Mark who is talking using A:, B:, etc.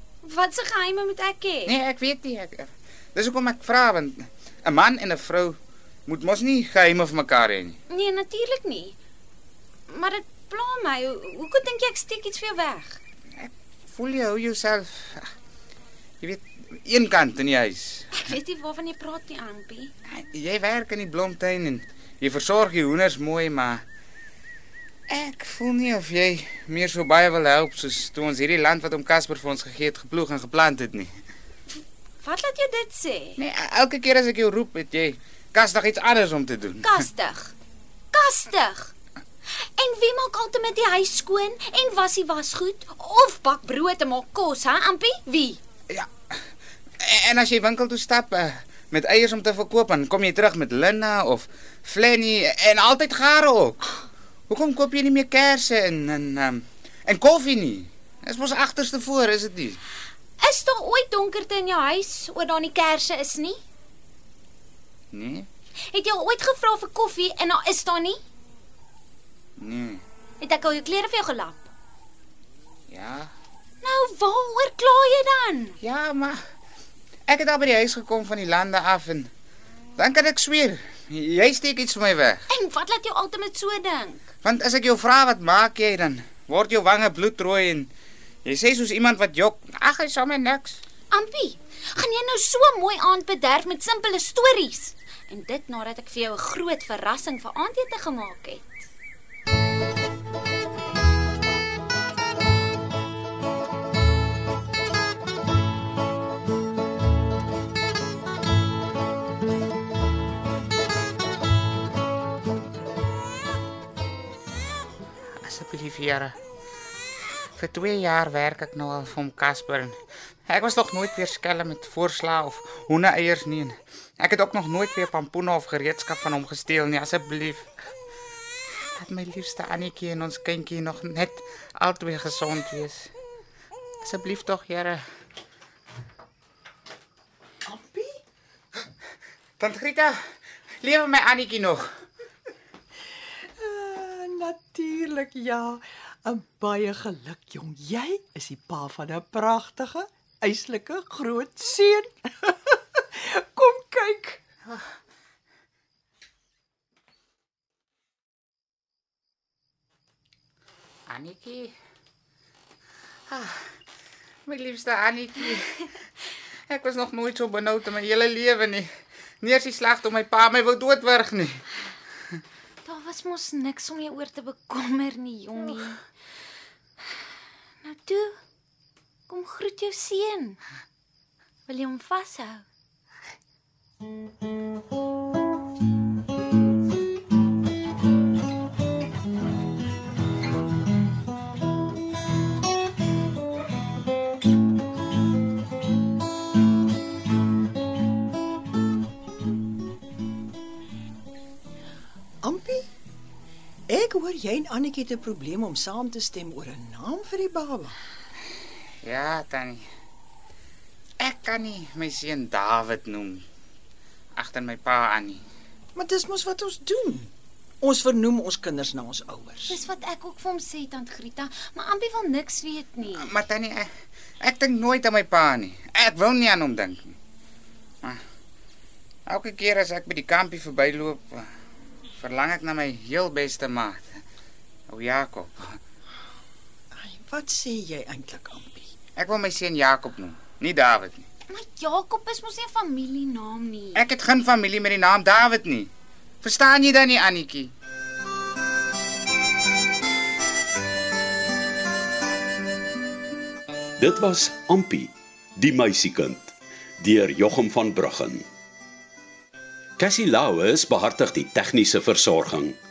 A: Wat se geheime moet ek hê?
B: Nee, ek weet nie ek. Dis hoekom ek vra want 'n man en 'n vrou moet mos nie geheime vir mekaar hê nie.
A: Nee, natuurlik nie. Maar dit pla my. Hoe- Hoekom dink jy ek steek iets vir jou weg?
B: Voel jy hou jouself jy weet een kant in die huis.
A: Ek weet nie waarvan jy praat nie, Ampie.
B: Jy werk in die blomtuin en jy versorg die hoenders mooi, maar ek voel nie of jy meer so baie wil help soos toe ons hierdie land wat om Casper vir ons gegee het geploeg en geplant het nie.
A: Wat laat jou dit sê?
B: Nee, elke keer as ek jou roep, het jy kastig iets anders om te doen.
A: Kastig. Kastig. En wie maak altyd met die huis skoon en was die wasgoed of bak brood en maak kos, hè, Ampie? Wie?
B: Ja. En as jy winkel toe stap uh, met eiers om te verkoop, dan kom jy terug met linne of flenny en altyd gare ook. Hoekom koop jy nie meer kersse en en um, en koffie nie? Dis mos agterste voor, is dit nie?
A: Is daar ooit donkerte in jou huis oor daar nie kersse is nie?
B: Nee.
A: Het jy al ooit gevra vir koffie en daar is daar nie?
B: Nee.
A: Het ek al jou klere vir jou gelap?
B: Ja.
A: Nou, waaroor kla jy dan?
B: Ja, maar ek het al by die huis gekom van die lande af en dan kan ek sweer, jy steek iets vir my weg.
A: En wat laat jou altyd met so dink?
B: Want as ek jou vra wat maak jy dan, word jou wange bloedrooi en jy sê soos iemand wat jok, ag, hy sommer niks.
A: Ampie, gaan jy nou so mooi aand bederf met simpele stories? En dit nadat ek vir jou 'n groot verrassing vir aandete gemaak het.
B: Here. Vir 2 jaar werk ek nou al vir hom Casper. Ek was nog nooit weer skelm met voorsla of hoendeeiers nie. Ek het ook nog nooit weer pampoene of gereedskap van hom gesteel nie, asseblief. Laat my liefste Annetjie en ons kindjie nog net albei gesond wees. Asseblief tog, Here.
C: Ampie?
B: Tant Greta, lewe my Annetjie nog.
C: Natuurlik ja. 'n Baie geluk jong. Jy is die pa van 'n pragtige, eislike groot seun. Kom kyk.
B: Annetjie. Ah, my liefste Annetjie. Ek was nog nooit so benoud in my hele lewe nie. Nie eens die sleg toe my pa my wou doodwurg nie.
A: Was mos niks om jou oor te bekommer nie, jongie. Nou toe. Kom groet jou seun. Wil jy hom vashou?
C: Hoor jy en Annetjie het 'n probleem om saam te stem oor 'n naam vir die baba.
B: Ja, Tannie. Ek kan nie my seun David noem agter my pa aan nie.
C: Maar dis mos wat ons doen. Ons vernoem ons kinders na ons ouers.
A: Dis wat ek ook vir hom sê, tant Grieta, maar Ampie wil niks weet nie.
B: Maar Tannie, ek, ek dink nooit aan my pa nie. Ek wil nie aan hom dink nie. Maar elke keer as ek by die kampie verbyloop, verlang ek na my heel beste maat, ou Jakob.
C: Ai, wat sê jy eintlik, Ampie?
B: Ek wil my seun Jakob noem, nie David nie.
A: Maar Jakob is mos nie 'n familienaam nie.
B: Ek het geen familie met die naam David nie. Verstaan jy dan nie, Annetjie?
D: Dit was Ampie, die meisiekind, deur Jochum van Bruggen. Cassie Lauers behartig die tegniese versorging.